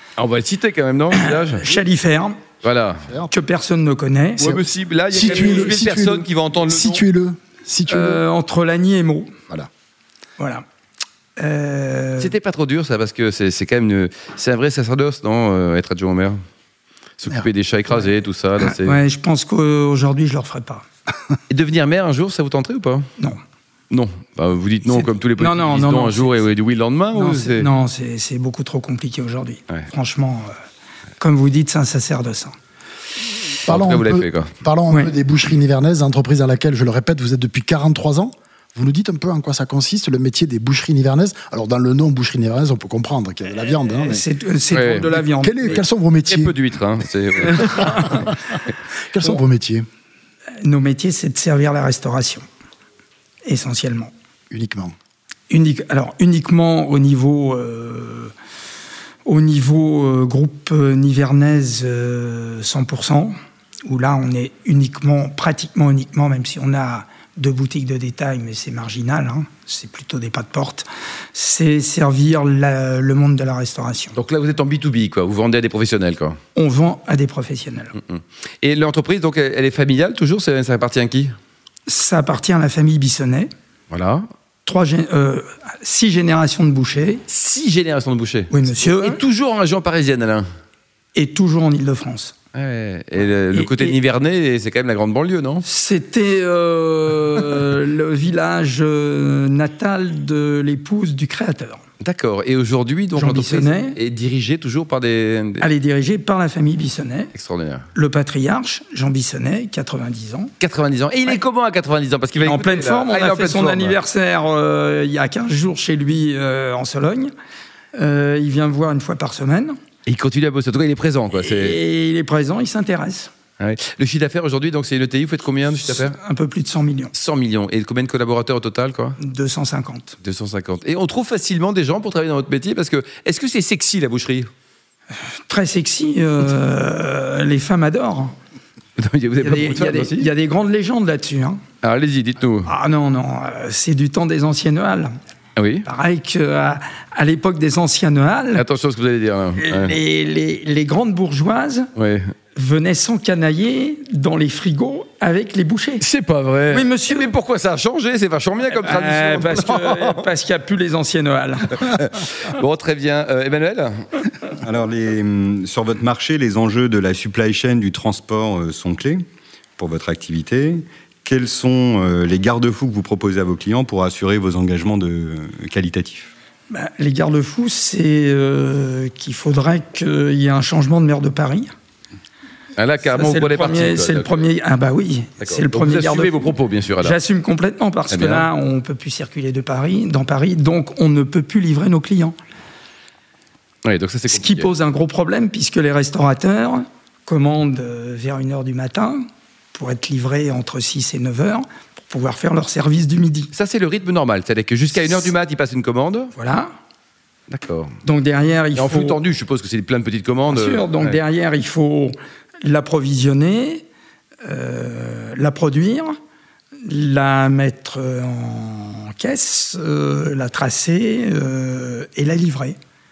Ah, on va le citer quand même, non, le village Chalifère, Voilà. que personne ne connaît. Ouais, mais si, là, il y a quand Situez-le, même 1000 situez-le. personnes qui vont entendre le nom. Situez-le. Situez-le. Euh, entre Lagny et Meaux. Voilà. Voilà. Euh, C'était pas trop dur, ça, parce que c'est, c'est quand même. une- c'est un vrai sacerdoce, non, euh, être adjoint au maire S'occuper des chats écrasés, tout ça. là, c'est- ouais, je pense qu'aujourd'hui, je ne le referai pas. Et devenir maire un jour, ça vous tenterait ou pas Non. Non. Bah, vous dites non C'est- comme tous les Non, politiques non, disent non, non non, un jour et, c'est- et du oui le lendemain Non, ou c'est- c'est- non, c'est c'est beaucoup trop compliqué aujourd'hui. Ouais. Franchement, euh, comme vous dites, c'est un sacerdoce. Euh, En Parlons, tout cas, un vous l'avez peu, fait, quoi. parlons un Ouais. peu des boucheries nivernaises, entreprise à laquelle, je le répète, vous êtes depuis 43 ans. Vous nous dites un peu en quoi ça consiste, le métier des boucheries nivernaises. Alors dans le nom boucherie nivernaise, on peut comprendre qu'il y a de la viande. hein, mais- C'est euh, c'est Ouais. pour de la viande. Quel est- quels sont vos métiers Eh, Très peu d'huîtres. Hein. c'est- Quels sont vos métiers Nos métiers, c'est de servir la restauration, essentiellement. uniquement Unique, alors, uniquement au niveau, euh, au niveau euh, groupe euh, nivernaise euh, 100%, où là, on est uniquement, pratiquement uniquement, même si on a deux boutiques de détail, mais c'est marginal, hein, c'est plutôt des pas de porte, c'est servir la- le monde de la restauration. Donc là, vous êtes en B2B, quoi. Vous vendez à des professionnels, quoi. On vend à des professionnels. Et l'entreprise, donc, elle elle est familiale toujours c'est- Ça appartient à qui Ça appartient à la famille Bissonnet. Voilà. Trois gé- euh, six générations de bouchers. Six générations de bouchers. Oui, monsieur. Et toujours en région parisienne, Alain. Et toujours en Ile-de-France. Et le, le Et- côté et- de Nivernais, c'est quand même la grande banlieue, non C'était euh, le village euh, natal de l'épouse du créateur. D'accord. Et aujourd'hui, donc, Jean Ah. l'entreprise Bissonnet. est dirigée toujours par des. des- Elle est dirigée par la famille Bissonnet. Extraordinaire. Le patriarche, Jean Bissonnet, 90 ans. 90 ans. Et il est comment à 90 ans Parce qu'il Il va est en écouter, pleine là. forme. On Ah, il est a en fait pleine son forme. anniversaire euh, il y a 15 jours chez lui euh, en Sologne. Euh, il vient me voir une fois par semaine. Et il continue à bosser. En tout cas, il est présent, quoi. c'est- Et il est présent, il s'intéresse. Ouais. Le chiffre d'affaires aujourd'hui, donc, c'est une E ETI. Vous faites combien de chiffre d'affaires Un peu plus de 100 millions. 100 millions. Et combien de collaborateurs au total, quoi 250. 250. Et on trouve facilement des gens pour travailler dans votre métier parce que est-ce que c'est sexy la boucherie Très sexy, euh, les femmes adorent. Vous avez Il y, a pas des, beaucoup de il y a femmes des- aussi il y a des grandes légendes là-dessus. hein. Ah, Allez-y, dites-nous. Ah non, non, euh, c'est du temps des anciennes halles. Ah Oui. Pareil qu'à à, l'époque des anciennes halles, Attention à ce que vous allez dire. là. Ah, Ouais. les, les- les grandes bourgeoises Ouais. venaient s'encanailler dans les frigos avec les bouchers. C'est pas vrai. Oui, monsieur. Mais pourquoi ça a changé C'est vachement bien comme tradition. Euh, parce que- parce qu'il n'y a plus les anciennes halles. Bon, très bien. Euh, Emmanuel Alors, les, hum, sur votre marché, les enjeux de la supply chain, du transport euh, sont clés pour votre activité. Quels sont euh, les garde-fous que vous proposez à vos clients pour assurer vos engagements de, qualitatifs Ben, les garde-fous, c'est euh, qu'il faudrait qu'il y ait un changement de maire de Paris. Ah, là, Ça, carrément, c'est vous prenez le premier- parti. C'est le D'accord. premier. Ah bah oui, D'accord. c'est le Donc, premier Vous assumez garde-fou. vos propos, bien sûr. alors. J'assume complètement parce Eh que bien. là, on ne peut plus circuler de Paris, dans Paris, donc on ne peut plus livrer nos clients. Ouais, donc ça, c'est Ce qui compliqué. pose un gros problème puisque les restaurateurs commandent euh, vers 1h du matin pour être livrés entre 6 et 9h pour pouvoir faire leur service du midi. Ça, c'est le rythme normal. C'est-à-dire que jusqu'à 1h du mat, il passe une commande. Voilà. D'accord. Donc derrière, il Et en faut flux tendu, je suppose que c'est plein de petites commandes. euh, Bien sûr, donc Ouais. derrière, il faut l'approvisionner, euh, la produire, la mettre en caisse, euh, la tracer euh, et la livrer